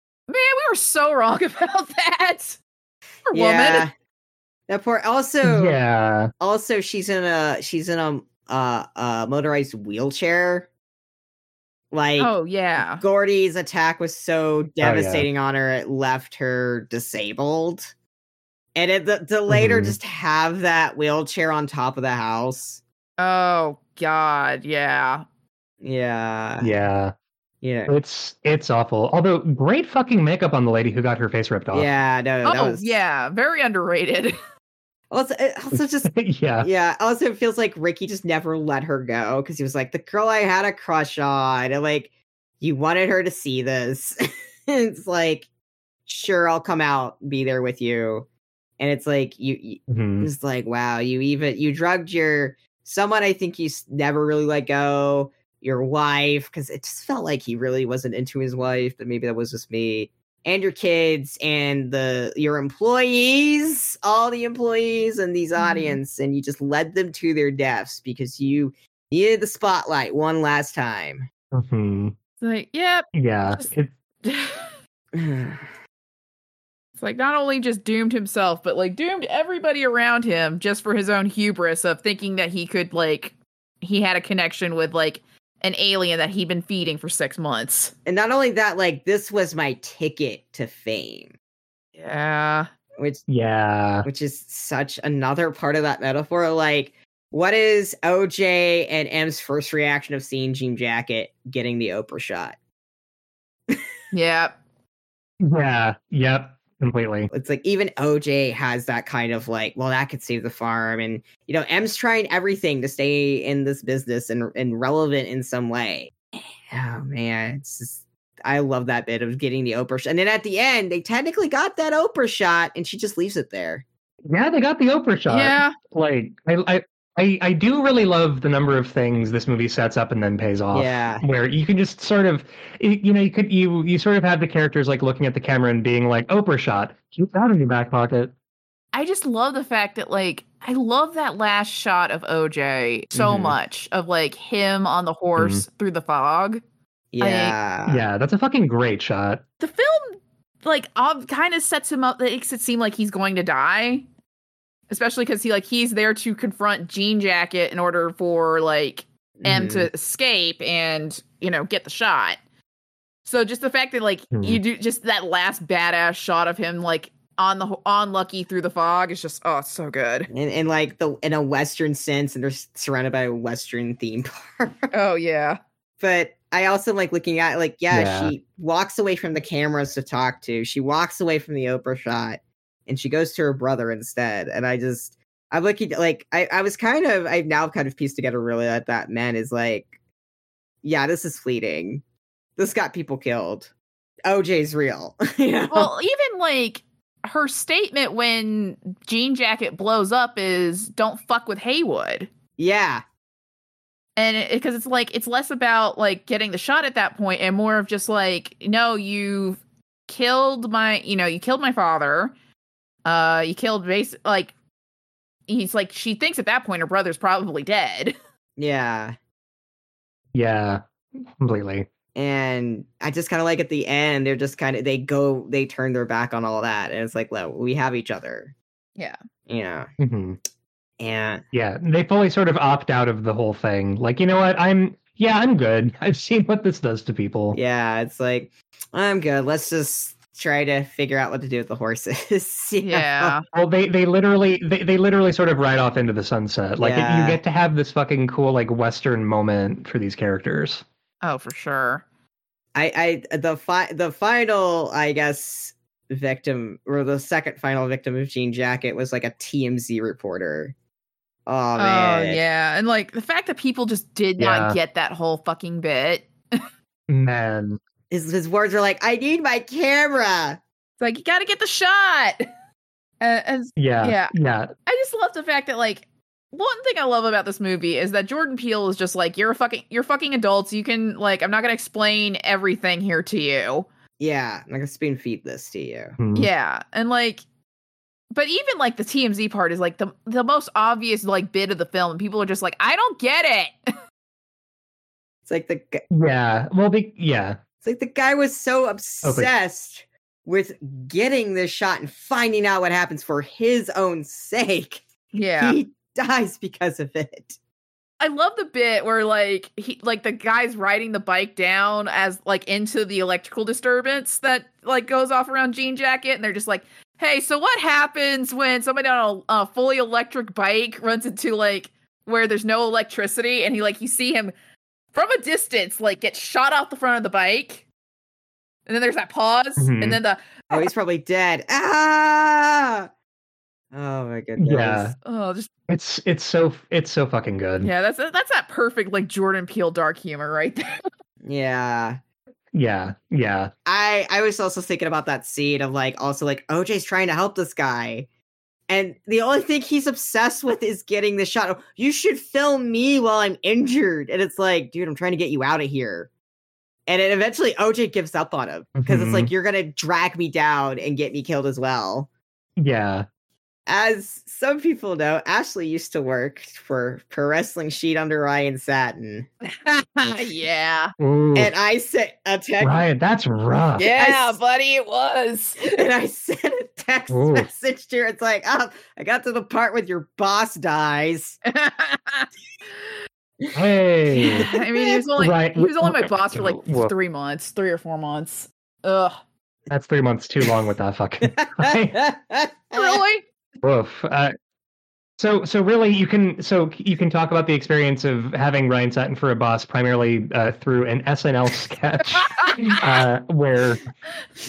"Man, we were so wrong about that." Poor yeah. woman. That poor. Also, yeah, also she's in a she's in a uh, uh motorized wheelchair. Like Oh yeah. Gordy's attack was so Oh, yeah. devastating on her, it left her disabled. And it, the, to later Mhm. just have that wheelchair on top of the house. Oh god, yeah. Yeah. yeah. Yeah. It's it's awful. Although great fucking makeup on the lady who got her face ripped off. Yeah. No, that Oh was. yeah, very underrated. Also, it also just. yeah. Yeah. Also, it feels like Ricky just never let her go because he was like, the girl I had a crush on. And like, you wanted her to see this. it's like, sure, I'll come out be there with you. And it's like, you, you Mhm. It's like, wow, you even you drugged your someone I think you never really let go, your wife, because it just felt like he really wasn't into his wife, but maybe that was just me. And your kids and the your employees, all the employees and these Mhm. audience, and you just led them to their deaths because you needed the spotlight one last time. Mhm. It's like, yep. Yeah. Just- It, It's like not only just doomed himself, but like doomed everybody around him just for his own hubris of thinking that he could like he had a connection with like an alien that he'd been feeding for six months. and not only that, like this was my ticket to fame, Yeah. which yeah. which is such another part of that metaphor. Like, what is OJ and M's first reaction of seeing Jean Jacket getting the Oprah shot? yep. Yeah. Yep. Completely. It's like even OJ has that kind of like, well, that could save the farm, and you know, M's trying everything to stay in this business and and relevant in some way. Oh man, it's just I love that bit of getting the Oprah shot. And then at the end, they technically got that Oprah shot, and she just leaves it there. Yeah, they got the Oprah shot. Yeah. Like I, I I I do really love the number of things this movie sets up and then pays off. Yeah. Where you can just sort of you you know, you could you you sort of have the characters like looking at the camera and being like, Oprah shot, keep that in your back pocket. I just love the fact that like I love that last shot of OJ so Mhm. much of like him on the horse through the fog. Yeah. yeah, that's a fucking great shot. The film like ob- kind of sets him up that makes it seem like he's going to die. Especially because he like he's there to confront Jean Jacket in order for like M Mhm. to escape and you know get the shot. So just the fact that like Mhm. you do just that last badass shot of him like on the on Lucky through the fog is just oh it's so good. And, in like the in a western sense and they're surrounded by a western theme park Oh yeah. but i also like looking at like yeah, Yeah. she walks away from the cameras to talk to she walks away from the oprah shot and she goes to her brother instead and i just i'm looking like i i was kind of i've now kind of pieced together really that that man is like yeah this is fleeting this got people killed oj's real you know? Well, even like her statement when Jean Jacket blows up is "Don't fuck with Haywood," yeah and because it's like it's less about like getting the shot at that point and more of just like, no, you killed my, you know, you killed my father. Uh, you killed base like. He's like she thinks at that point her brother's probably dead. yeah Yeah. Completely. and I just kind of like at the end, they're just kind of they go they turn their back on all that, and it's like, well, we have each other, Yeah. Yeah. know, hmm and Yeah. They fully sort of opt out of the whole thing. Like, you know what? I'm yeah, I'm good. I've seen what this does to people. yeah, it's like I'm good. Let's just try to figure out what to do with the horses. you know? Yeah. Well, they they literally they, they literally sort of ride off into the sunset. Like it, Yeah. you get to have this fucking cool like western moment for these characters. Oh, for sure. I I the fi- the final I guess victim or the second final victim of Jean Jacket was like a TMZ reporter. Oh man, Oh yeah, and like the fact that people just did Yeah. not get that whole fucking bit. Man, his his words are like, "I need my camera." It's like you got to get the shot. Uh, and yeah, Yeah. yeah, I just love the fact that like one thing I love about this movie is that Jordan Peele is just like you're a fucking you're fucking adults. You can like I'm not gonna explain everything here to you. Yeah, I'm not gonna spoon feed this to you. Hmm. Yeah, and like, but even like the TMZ part is like the the most obvious like bit of the film, and people are just like I don't get it. It's like the yeah. Well, be, yeah, it's like the guy was so oh, obsessed with getting this shot and finding out what happens for his own sake. Yeah, He dies because of it. I love the bit where like he like the guy's riding the bike down as like into the electrical disturbance that like goes off around Jean Jacket, and they're just like, "Hey, so what happens when somebody on a, a fully electric bike runs into like where there's no electricity?" And he like you see him from a distance like get shot off the front of the bike, and then there's that pause, Mhm. and then the Oh, he's probably dead. Ah! Oh my goodness. Yeah. oh just it's it's so it's so fucking good. yeah, that's that's that perfect like Jordan Peele dark humor right there. Yeah. yeah, yeah. I I was also thinking about that scene of like also like OJ's trying to help this guy. And the only thing he's obsessed with is getting the shot. You should film me while I'm injured. And it's like, dude, I'm trying to get you out of here. And then eventually OJ gives up on him because it's Mhm. like, you're going to drag me down and get me killed as well. Yeah. As some people know, Ashley used to work for Pro Wrestling Sheet under Ryan Satin. yeah. Ooh, And I sent a text. Ryan, that's rough. Yeah, s- buddy, it was. and I sent a text Ooh. message to her. It's like, oh, I got to the part with your boss dies. Hey. I mean, he was only Right. he was only my boss for like Woof. three months, three or four months. Ugh, That's three months too long with that fucking. really? Woof. Uh, so so really you can so you can talk about the experience of having Ryan Satin for a boss primarily uh, through an SNL sketch uh, where